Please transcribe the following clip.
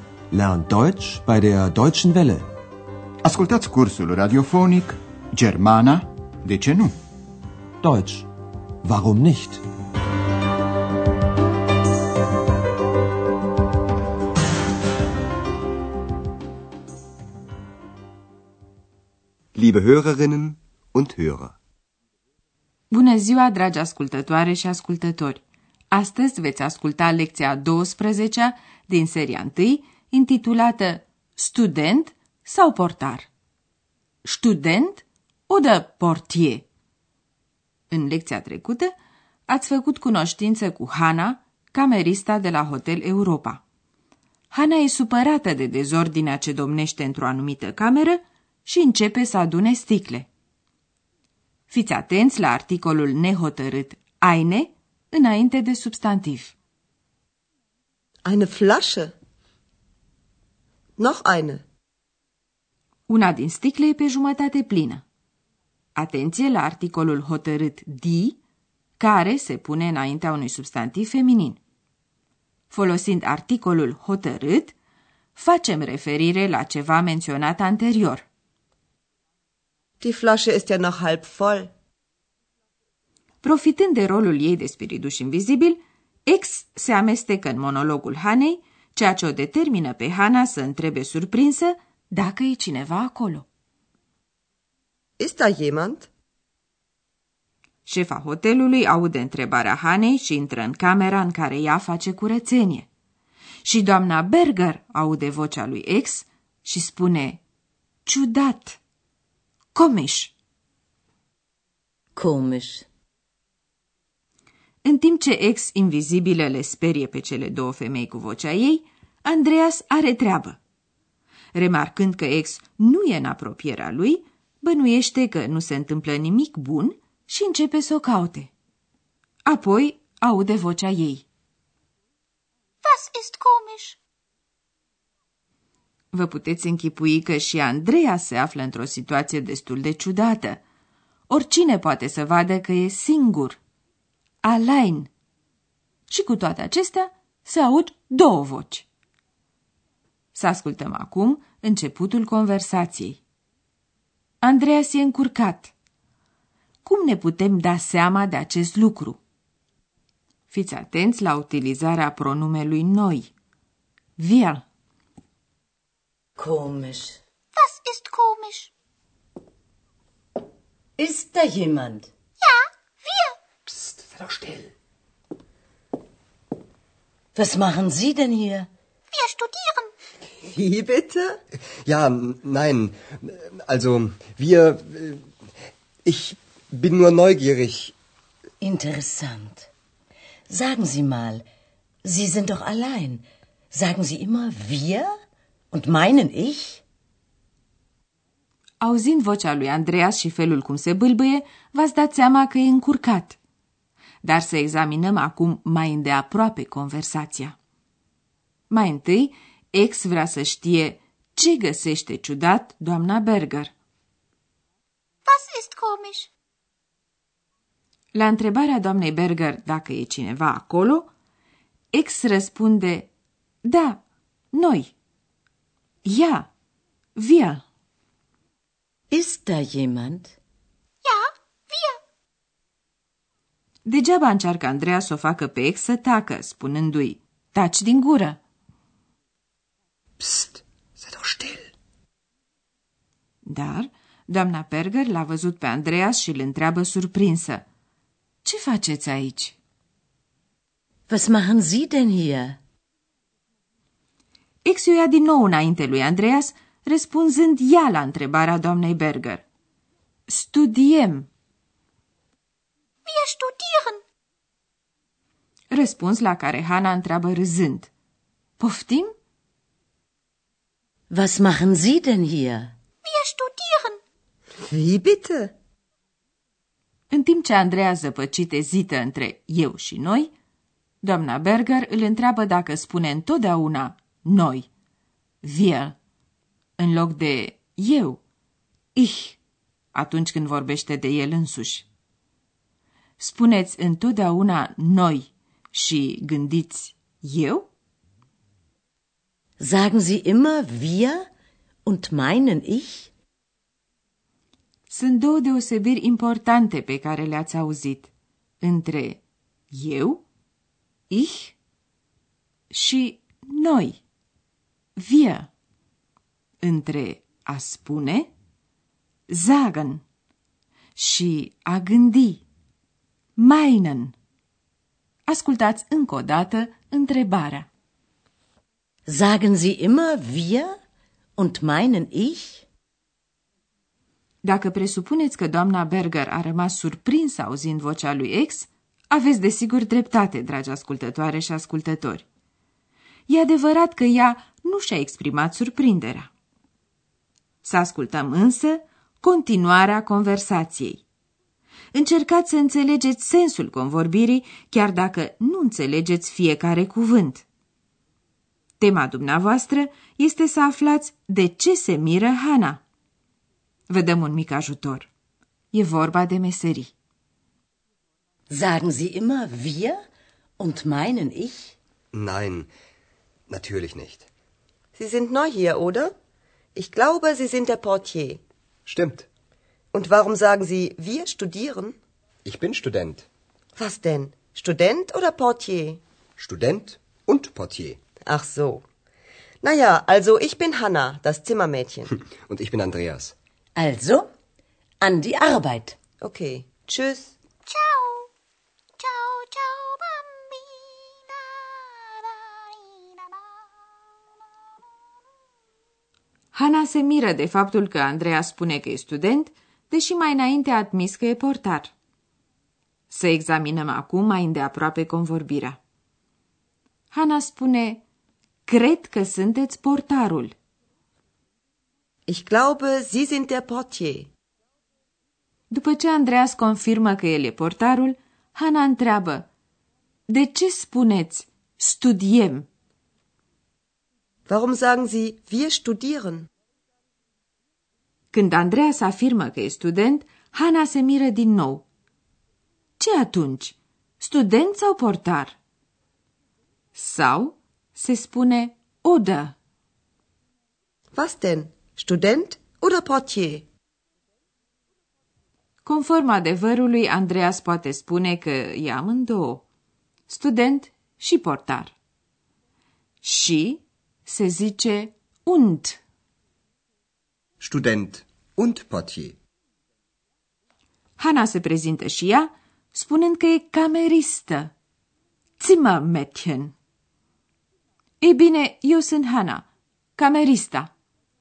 Lern Deutsch bei der Deutschen Welle. Ascultați cursul radiofonic Germana, de ce nu? Deutsch. Warum nicht? Liebe Hörerinnen und Hörer. Bună ziua, dragi ascultătoare și ascultători! Astăzi veți asculta lecția 12 din seria 1, intitulată Student sau portar? Student oder portier? În lecția trecută ați făcut cunoștință cu Hana, camerista de la Hotel Europa. Hana e supărată de dezordinea ce domnește într-o anumită cameră și începe să adune sticle. Fiți atenți la articolul nehotărât eine înainte de substantiv. Eine Flasche. Noch eine. Una din sticle e pe jumătate plină. Atenție la articolul hotărât di, care se pune înaintea unui substantiv feminin. Folosind articolul hotărât, facem referire la ceva menționat anterior. Die Flasche ist ja noch halb voll. Profitând de rolul ei de spiriduș invizibil, X se amestecă în monologul Hanei, ceea ce o determină pe Hana să întrebe surprinsă dacă e cineva acolo. Ist da jemand? Șefa hotelului aude întrebarea Hanei și intră în camera în care ea face curățenie. Și doamna Berger aude vocea lui X și spune, ciudat, comiș. Komisch. În timp ce ex invizibilă le sperie pe cele două femei cu vocea ei, Andreas are treabă. Remarcând că ex nu e în apropierea lui, bănuiește că nu se întâmplă nimic bun și începe să o caute. Apoi aude vocea ei. Was ist komisch? Vă puteți închipui că și Andreea se află într-o situație destul de ciudată. Oricine poate să vadă că e singur, allein. Și cu toate acestea se aud două voci. Să ascultăm acum începutul conversației. Andreas e încurcat. Cum ne putem da seama de acest lucru? Fiți atenți la utilizarea pronumelui noi. Wir. Komisch. Was ist komisch? Ist da jemand? Doch still. Was machen Sie denn hier? Wir studieren. Wie bitte? Ja, nein. Also, wir. äh, Ich bin nur neugierig. Interessant. Sagen Sie mal, Sie sind doch allein. Sagen Sie immer wir und meinen ich? Auzind vocea lui Andreas și felul cum se bâlbâie, v-ați dat seama că e încurcat. Dar să examinăm acum mai îndeaproape conversația. Mai întâi, ex vrea să știe ce găsește ciudat doamna Berger. Was ist komisch? La întrebarea doamnei Berger dacă e cineva acolo, ex răspunde, da, noi. Ja, wir. Ist da jemand? Ja, wir. Degeaba încearcă Andreea să o facă pe ex să tacă, spunându-i, taci din gură. Psst, sei doch still. Dar doamna Berger l-a văzut pe Andreas și îl întreabă surprinsă. Ce faceți aici? Was machen Sie denn hier? Ex o ia din nou înainte lui Andreas, răspunzând ea la întrebarea doamnei Berger. Studiem, Wir studieren. răspuns la care Hana întreabă râzând. Poftim? Was machen Sie denn hier? Wir studieren. Wie bitte? În timp ce Andreea zăpăcit ezită între eu și noi, doamna Berger îl întreabă dacă spune întotdeauna noi, wir, în loc de eu, ich, atunci când vorbește de el însuși. Spuneți întotdeauna noi, și gândiți eu? Sagen Sie immer wir und meinen ich? Sunt două deosebiri importante pe care le-ați auzit între eu, ich și noi, wir, între a spune, sagen, și a gândi, meinen. Ascultați încă o dată întrebarea. Sagen Sie immer wir und meinen ich? Dacă presupuneți că doamna Berger a rămas surprinsă auzind vocea lui X, aveți desigur dreptate, dragi ascultătoare și ascultători. E adevărat că ea nu și-a exprimat surprinderea. Să ascultăm însă continuarea conversației. Încercați să înțelegeți sensul convorbirii, chiar dacă nu înțelegeți fiecare cuvânt. Tema dumneavoastră este să aflați de ce se miră Hana. Vă dăm un mic ajutor. E vorba de meserii. Sagen Sie immer wir und meinen ich? Nein, natürlich nicht. Sie sind neu hier, oder? Ich glaube, Sie sind der Portier. Stimmt. Und warum sagen Sie, wir studieren? Ich bin Student. Was denn? Student oder Portier? Student und Portier. Ach so. Naja, also ich bin Hanna, das Zimmermädchen. Und ich bin Andreas. Also, an die Arbeit. Okay. Tschüss. Ciao. Ciao, ciao, bambina. Hana se miră de faptul că Andreea spune că e student, deși mai înainte a admis că e portar. Să examinăm acum mai îndeaproape convorbirea. Hana spune, cred că sunteți portarul. Ich glaube, Sie sind der Portier. După ce Andreas confirmă că el e portarul, Hana întreabă, de ce spuneți studiem? Warum sagen Sie, wir studieren? Când Andreas afirmă că e student, Hana se miră din nou. Ce atunci? Student sau portar? Sau se spune oder. Was denn? Student oder Portier? Conform adevărului, Andreas poate spune că e amândouă, student și portar. Și se zice und. Student und Portier. Hana se prezintă și ea, spunând că e cameristă, Zimmermädchen. Ei bine, eu sunt Hana, camerista.